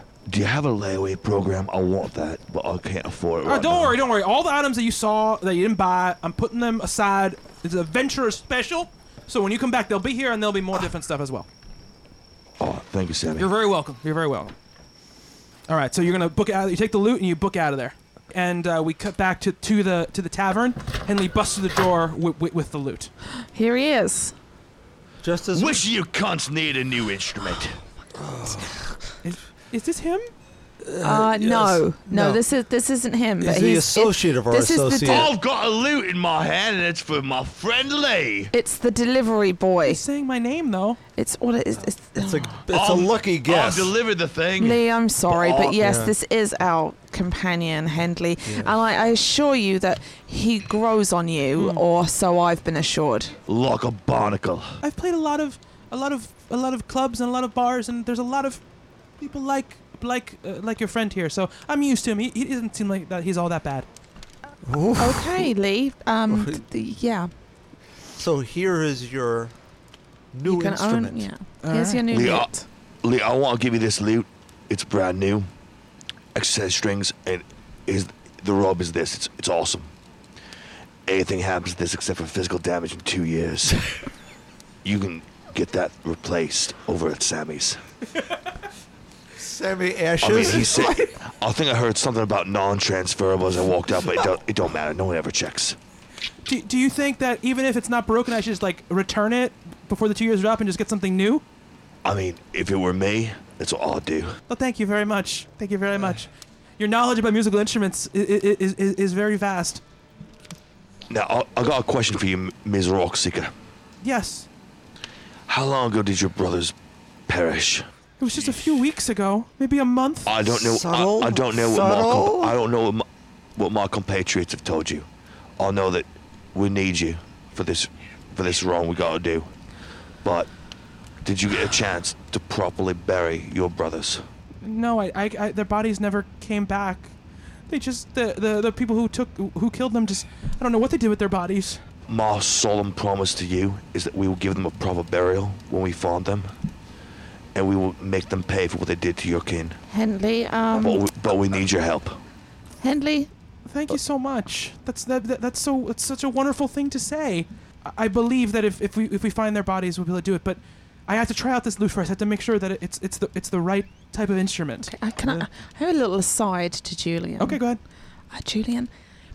Do you have a layaway program? I want that, but I can't afford it. Uh, right don't now. worry, don't worry. All the items that you saw that you didn't buy, I'm putting them aside. It's an adventurer special. So when you come back, they'll be here and there'll be more different stuff as well. Oh, thank you, Sammy. You're very welcome. You're very welcome. All right, so you're gonna book out. You take the loot and you book out of there. And uh, we cut back to, to the to the tavern. Henley busts through the door with, with, with the loot. Here he is. Just as Wish you cunts need a new instrument. Is, is this him? Uh, no, no, No. this is this isn't him. He's but the he's, associate it- of our this Is the associate. de- I've got a loot in my hand, and it's for my friend Lee. it's the delivery boy. He's saying my name though. It's what it is. It's, it's a, it's a I'll- lucky guess. I'll deliver the thing. Lee, I'm sorry, Oh, but yes, yeah. this is our companion, Hendley, and I, I assure you that he grows on you, or so I've been assured. Like a barnacle. I've played a lot of a lot of a lot of clubs and a lot of bars, and there's a lot of people like like uh, like your friend here. So I'm used to him. He, he doesn't seem like that. He's all that bad. Oof. Okay, Lee. Um, th- th- yeah, So here is your new you can instrument. own. Yeah, All here's your new Lee, I- kit. Lee, I want to give you this loot. It's brand new. Exercise strings, and is the rub is this. It's it's awesome. Anything happens to this except for physical damage in two years, you can get that replaced over at Sammy's. Sammy I Ashes. mean, he said. I think I heard something about non-transferable as I walked out, but it don't, it don't matter. No one ever checks. Do, do you think that even if it's not broken, I should just like return it before the two years are up and just get something new? I mean, if it were me, that's what I'll do. Well, thank you very much. Thank you very much. Your knowledge about musical instruments is, is, is, is very vast. Now, I, I got a question for you, M- Ms. Rockseeker. Yes, How long ago did your brothers perish? it was just a few weeks ago, maybe a month. I don't know. I- Subtle? I, don't know what my, Subtle? com- I don't know what my, what my compatriots have told you. I know that we need you for this for this wrong we gotta do. But did you get a chance to properly bury your brothers? No, I, I, I, their bodies never came back. They just the, the the people who took who killed them just I don't know what they did with their bodies. My solemn promise to you is that we will give them a proper burial when we find them, and we will make them pay for what they did to your kin. Hendley. But Um, we, but we need your help. Hendley. Thank you so much. That's that, that that's so it's such a wonderful thing to say. I, I believe that if, if we if we find their bodies, we'll be able to do it. But I have to try out this lute first. I have to make sure that it's it's the it's the right type of instrument. I uh, can I, I have a little aside to Julian. Okay, go ahead. Uh, Julian,